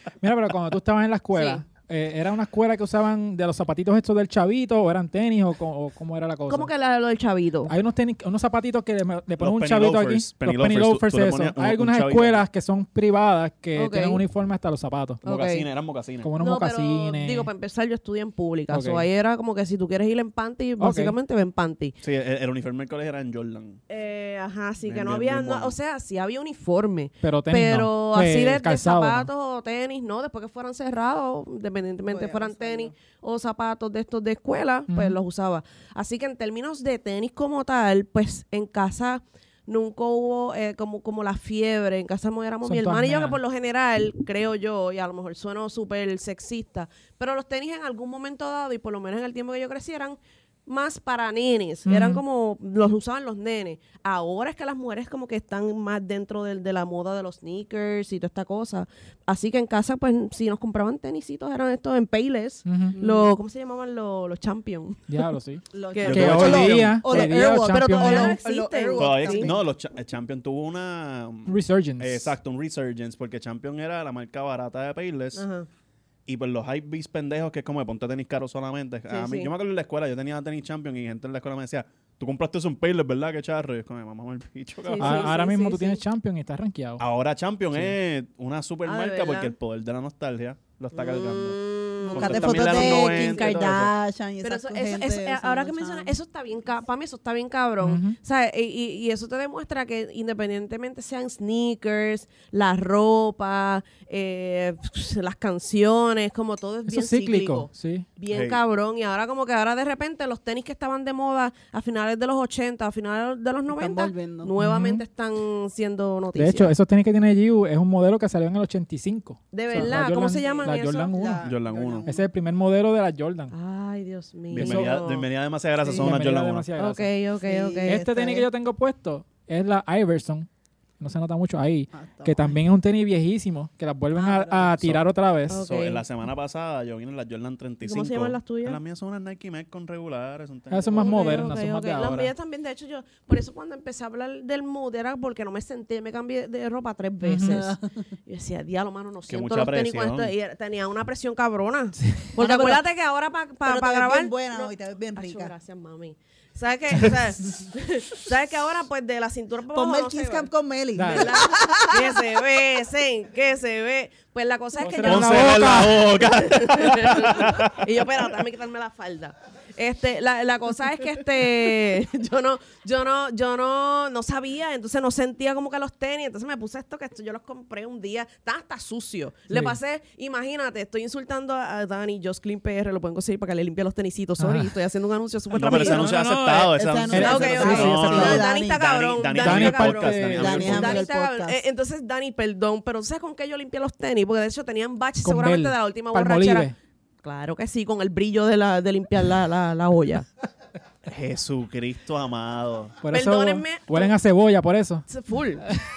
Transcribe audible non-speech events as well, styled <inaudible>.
Mira, pero cuando tú estabas en la escuela, eh, ¿era una escuela que usaban de los zapatitos estos del chavito o eran tenis o, co- o cómo era la cosa? ¿Cómo que la de lo del chavito? Hay unos tenis, unos zapatitos que le, le ponen Los un penny chavito loafers, aquí. penny los penny loafers, loafers, tú- tú le eso. ponías un- Hay algunas un chavito. escuelas que son privadas que Ok. tienen uniforme hasta los zapatos. Ok. Mocasines, eran mocasines. Como unos no, mocasines. pero digo, pues, para empezar, yo estudié en pública. Ok. so, ahí era como que si tú quieres ir en panty, básicamente ven panty. Sí, el, el uniforme del colegio era en Jordan. Eh, ajá, así que Bien, no bien, había, bien no- bueno. o sea, sí había uniforme. Pero tenis Pero no. así Eh, de, de calzado, ¿no? zapatos o tenis, no, después que fueran cerrados, independientemente Podías fueran usarlo. tenis o zapatos de estos de escuela, pues Ujú. los usaba. Así que en términos de tenis como tal, pues en casa nunca hubo eh, como, como la fiebre, en casa mo- éramos Son mi hermana todas y yo que nenas. por lo general, creo yo, y a lo mejor sueno súper sexista, pero los tenis en algún momento dado y por lo menos en el tiempo que yo crecieran, más para nenes, eran Ujú. como los usaban los nenes. Ahora es que las mujeres como que están más dentro del- de, la moda de los sneakers y toda esta cosa. Así que en casa, pues, si nos compraban tenisitos, eran estos en Payless. Ujú. Los, ¿Cómo se llamaban los, los Champions? Diablo, sí. Los Que- Yo que tuve hoy Champion. día, o hoy los día Airwalk, los pero Champions todavía no es Los existen. Airwalk Todavía ex- también. no, los cha- eh, Champion tuvo una... Resurgence. eh, Exacto, un resurgence, porque Champion era la marca barata de Payless. Ajá. Y pues los hype beats pendejos, que es como de ponte tenis caro solamente. A mí- sí. Yo me acuerdo en la escuela, yo tenía tenis Champion y gente en la escuela me decía, tú compraste eso en Payless, ¿verdad? Que charro. Y es como, mamá, el bicho, cabrón. Ah, Sí, sí, ahora sí, mismo sí, tú sí. tienes Champion y estás Ah. rankeado. Ahora Champion es una super Ah, ¿de marca verdad? Ah, porque el poder de la nostalgia lo está cargando. Buscate También fotos la de los de Kim 90 y todo eso. Kardashian y Pero esas eso, cosas. eso- eso- ahora que mencionas, eso está bien, ca- para mí eso está bien cabrón. Ujú. O sea, y, y- y eso te demuestra que independientemente sean sneakers, la ropa, eh, las canciones, como todo es Eso bien es cíclico, sí. Bien Hey. cabrón. Y ahora como que ahora de repente los tenis que estaban de moda a finales de los 80, a finales de los 90, volviendo. nuevamente Ujú. están siendo noticias. De hecho, esos tenis que tiene Giu es un modelo que salió en el 85. De O sea, la verdad, ¿cómo Jordan- se llaman La eso? Jordan 1. Jordan uno. Ese es el primer modelo de la Jordan. Ay, Dios mío. Bienvenida, bienvenida demasiadas gracias, Sí. son una Bienvenida, Jordan 1. demasiadas Ok, gracias. ok, Sí. ok. Este Eh, Este tenis es- que yo tengo puesto es la Iverson. No se nota mucho ahí. Ah, está Que bueno. también es un tenis viejísimo. Que las vuelven Ah, a, a tirar otra vez. Ok. So, en la semana pasada yo vine en las Jordan 35. ¿Cómo se llaman las tuyas? Las mías son unas Nike Mac con regulares. Son Ah, son más Ok, modernas, ok, son más ok. de Las ahora. mías también, de hecho, yo, por eso cuando empecé a hablar del mood era porque no me senté, me cambié de ropa tres veces. <laughs> Yo decía, diablo, mano, no siento mucha los tenis con esto. presión. Y era- tenía una <laughs> presión cabrona. Porque Bueno, Ah, pero- acuérdate que ahora para Pero te ves grabar. bien buena no- hoy, te ves bien Acho, rica. gracias, mami. ¿Sabes qué? O <laughs> sea, <laughs> ¿Sabes qué ahora? Pues de la cintura para abajo Ponme el no se Kiss ve. Camp con Meli. Dale. ¿Verdad? <laughs> que se besen, que se ve. Pues la cosa es que Ponce yo... la Pónselo en la boca. <laughs> y yo, espera, déjame quitarme la falda. Este, la, la cosa es que este, <laughs> yo no, yo no, yo no, no sabía, entonces no sentía como que los tenis, entonces me puse esto que esto- yo los compré un día, estaba hasta sucio. Le Sí. pasé, imagínate, estoy insultando a a Dani, Just Clean PR, lo pueden conseguir para que le limpie los tenisitos, sorry, Ah. estoy haciendo un anuncio súper No, pero ese rapidito. anuncio es no, no, aceptado. eh, ese ese anuncio- anuncio- Ah, ok, ok. Sí, sí, sí, No, aceptado. Dani, Dani está cabrón. Dani, Dani está es cabrón. podcast, Dani es Dani amigo del Dani podcast. está cabrón. Eh, entonces, Dani, perdón, pero ¿tú sabes con qué yo limpié los tenis? Porque de hecho tenían baches Con seguramente Bell, de la última Palmolive. borrachera. Claro que sí, con el brillo de, la, de limpiar la, la, la olla. Jesucristo amado. Por eso Perdónenme. huelen a cebolla, por eso. Es Full. <laughs>